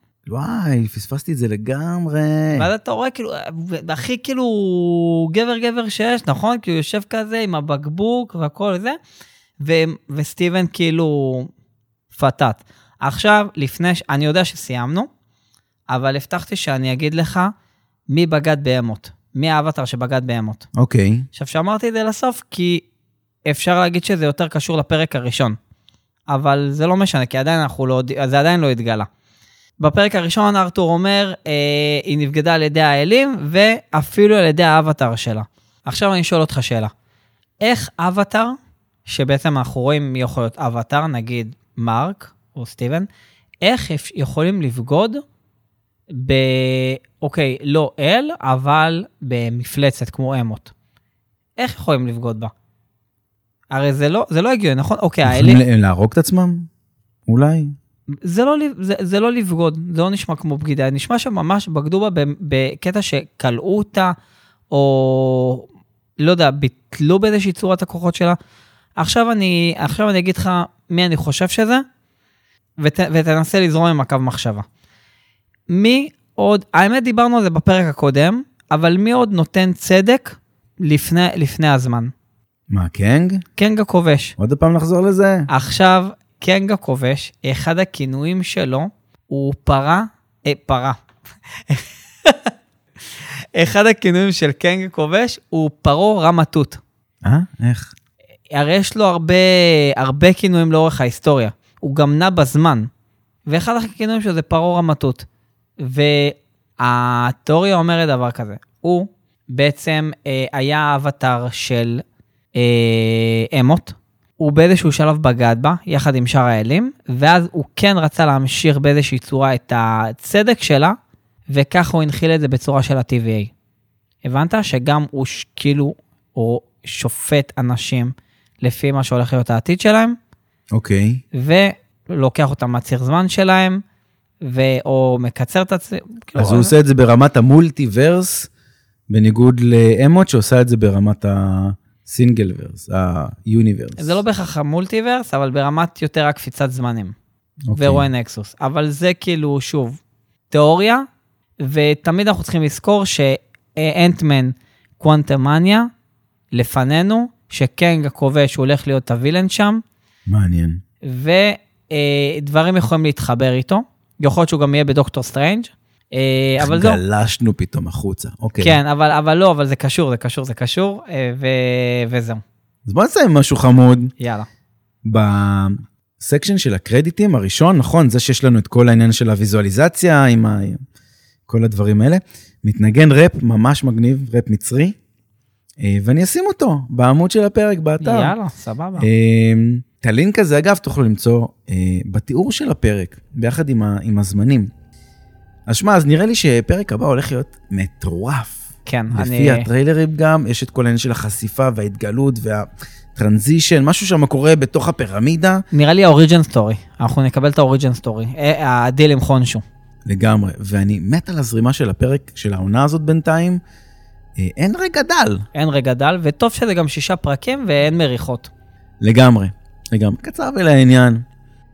וואי, פספסתי את זה לגמרי. ואז אתה רואה כאילו, הכי כאילו גבר גבר שיש, נכון? כי הוא יושב כזה עם הבקבוק והכל זה, ו, וסטיבן כאילו פתת. עכשיו, לפני, ש- אני יודע שסיימנו, אבל הבטחתי שאני אגיד לך מי בגד בהמות, מי האבטר שבגד בהמות. אוקיי. עכשיו, שאמרתי את זה לסוף, כי אפשר להגיד שזה יותר קשור לפרק הראשון. אבל זה לא משנה, כי עדיין אנחנו לא, יודע- זה עדיין לא התגלה. בפרק הראשון ארתור אומר, אה, היא נבגדה על ידי האלים, ואפילו על ידי האבטר שלה. עכשיו אני שואל אותך שאלה. איך אבטר, שבעצם אנחנו רואים מי יכול להיות אבטר, נגיד מרק או סטיבן, איך אפ- יכולים לבגוד ב... אוקיי, לא אל, אבל במפלצת כמו אמות. איך יכולים לבגוד בה? הרי זה לא, זה לא הגיוני, נכון? אוקיי, האלים... יכולים לה- להרוג את עצמם? אולי? זה לא, לב- זה, זה לא לבגוד, זה לא נשמע כמו בגידה, נשמע שממש בגדו בה ב- בקטע שכלאו אותה, או לא יודע, ביטלו באיזושהי צורה את הכוחות שלה. עכשיו אני, עכשיו אני אגיד לך מי אני חושב שזה, ות, ותנסה לזרום עם הקו מחשבה. מי עוד, האמת דיברנו על זה בפרק הקודם, אבל מי עוד נותן צדק לפני, לפני הזמן? מה, קנג? קנגה כובש. עוד פעם נחזור לזה? עכשיו, קנגה כובש, אחד הכינויים שלו הוא פרה, אה, פרה. אחד הכינויים של קנגה כובש הוא פרעה רמתות. אה? איך? הרי יש לו הרבה, הרבה כינויים לאורך ההיסטוריה. הוא גם נע בזמן. ואחד הכינויים שלו זה פרעה רמתות. והתיאוריה אומרת דבר כזה, הוא בעצם אה, היה האבטר של אה, אמות, הוא באיזשהו שלב בגד בה, יחד עם שאר האלים, ואז הוא כן רצה להמשיך באיזושהי צורה את הצדק שלה, וכך הוא הנחיל את זה בצורה של ה-TVA. הבנת? שגם הוא ש- כאילו, הוא שופט אנשים לפי מה שהולך להיות העתיד שלהם, אוקיי. ולוקח אותם מהציר זמן שלהם, ו... או מקצר את הציר... כאילו, אז הוא עושה את זה ברמת המולטיברס, בניגוד לאמות שעושה את זה ברמת הסינגל ורס, היוניברס. זה לא בהכרח המולטיברס, אבל ברמת יותר הקפיצת זמנים. אוקיי. ורואה נקסוס. אבל זה כאילו, שוב, תיאוריה, ותמיד אנחנו צריכים לזכור שאנטמן קוונטמניה לפנינו, שקנג הכובש הולך להיות הווילן שם, מעניין. ודברים יכולים להתחבר איתו. יכול להיות שהוא גם יהיה בדוקטור סטרנג', אה, איך אבל זהו. גלשנו פתאום החוצה. אוקיי. כן, אבל, אבל לא, אבל זה קשור, זה קשור, זה קשור, אה, ו... וזהו, אז בוא נעשה משהו חמוד. יאללה. בסקשן של הקרדיטים הראשון, נכון, זה שיש לנו את כל העניין של הוויזואליזציה עם ה... כל הדברים האלה, מתנגן ראפ ממש מגניב, ראפ מצרי, אה, ואני אשים אותו בעמוד של הפרק באתר. יאללה, סבבה. אמ, את הלינק הזה, אגב, תוכלו למצוא אה, בתיאור של הפרק, ביחד עם, ה, עם הזמנים. אז שמע, אז נראה לי שפרק הבא הולך להיות מטורף. כן, לפי אני... הטריילרים גם, יש את כל העניין של החשיפה וההתגלות והטרנזישן, משהו שם קורה בתוך הפירמידה נראה לי האוריג'ן סטורי, אנחנו נקבל את האוריג'ן סטורי, אה, הדיל עם חונשו. לגמרי. ואני מת על הזרימה של הפרק, של העונה הזאת בינתיים. אה, אין רגע דל. אין רגע דל, וטוב שזה גם שישה פרקים ואין מריחות. לגמרי, לגמרי. קצר ולעניין.